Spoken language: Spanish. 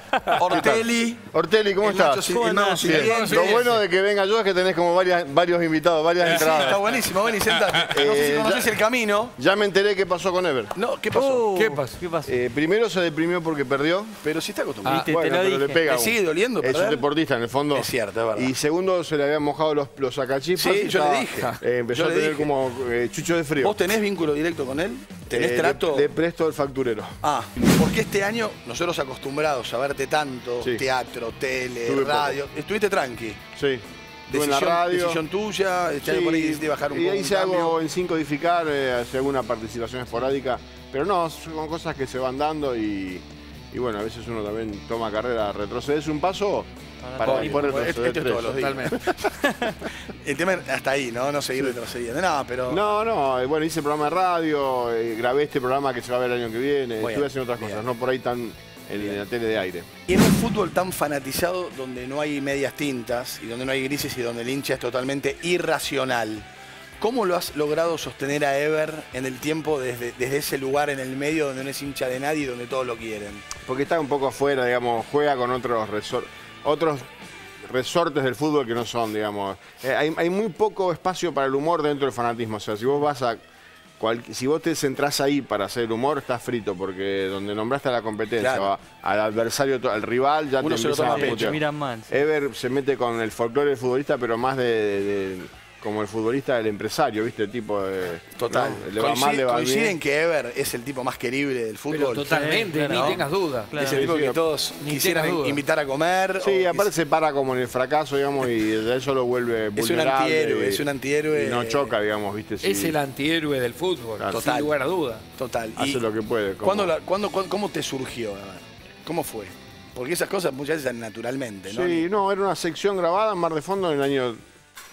Ortelli. Ortelli, ¿cómo estás? ¿Cómo andás? Bien. Lo bueno de que venga yo es que tenés como varias, varios invitados, varias Sí, entradas. está buenísimo. Ven y sentate. No sé si Eh, conoces ya- el camino. Ya me enteré qué pasó con Ever. No, ¿qué pasó? ¿Qué pasó? ¿Qué pasó? Eh, primero se deprimió porque perdió. Pero si está acostumbrado. Pero le dije. pega. ¿Te sigue doliendo Es un deportista en el fondo. Es cierto, es verdad. Y segundo, se le habían mojado los, los sacachispas. Sí, y yo le estaba- dije. eh, empezó Yo a le tener dije. como eh, chucho de frío. ¿Vos tenés vínculo directo con él? ¿Tenés Eh, le- trato? Le, presto el facturero. Ah, porque este año nosotros acostumbrados a verte tanto, Sí. teatro, tele, Estuve radio, estuviste tranqui. Sí. En la Decisión, radio. decisión tuya, este año Sí, por ahí decidí bajar un y poco. ahí un se hago en sin codificar, hace alguna participación esporádica, pero no, son cosas que se van dando y, y bueno, a veces uno también toma carrera, retrocedes un paso para Bueno, después Bueno, retroceder esto es tres. todos los días. El tema hasta ahí, ¿no? No seguir retrocediendo. No, pero. No, no, eh, bueno, hice programa de radio, eh, grabé este programa que se va a ver el año que viene, estuve haciendo otras bien. cosas, no por ahí tan en, la tele de aire. Y en un fútbol tan fanatizado donde no hay medias tintas y donde no hay grises y donde el hincha es totalmente irracional, ¿cómo lo has logrado sostener a Ever en el tiempo desde, desde ese lugar en el medio donde no es hincha de nadie y donde todos lo quieren? Porque está un poco afuera, digamos, juega con otros resor- otros resortes del fútbol que no son, digamos. Eh, hay, hay muy poco espacio para el humor dentro del fanatismo. O sea, si vos vas a. cual- si vos te centrás ahí para hacer humor, estás frito, porque donde nombraste a la competencia, Claro. o al adversario, al rival, ya Uno te se lo empiezan toma a pecho. Miran mal. sí. Ever se mete con el folclore del futbolista, pero más de, de- de- como el futbolista del empresario, ¿viste? El tipo de. Total. ¿no? Le va Coincide- mal, le va coinciden bien. que Ever es el tipo más querible del Pero fútbol. totalmente, Sí, claro. ni tengas duda. Claro. Es el tipo Sí, que todos Ni quisieran invitar a comer. Sí, o aparte se para como en el fracaso, digamos, y de eso lo vuelve Es un antihéroe, y- es un antihéroe. Y no choca, digamos, ¿viste? Sí, Es el antihéroe del fútbol, Claro. Total. sin lugar a duda. Total. hace Y- lo que puede. como- ¿Cuándo la- cuándo- cuándo- ¿Cómo te surgió? ¿Cómo fue? Porque esas cosas muchas veces salen naturalmente, ¿no? Sí, no, era una sección grabada en Mar de Fondo en el año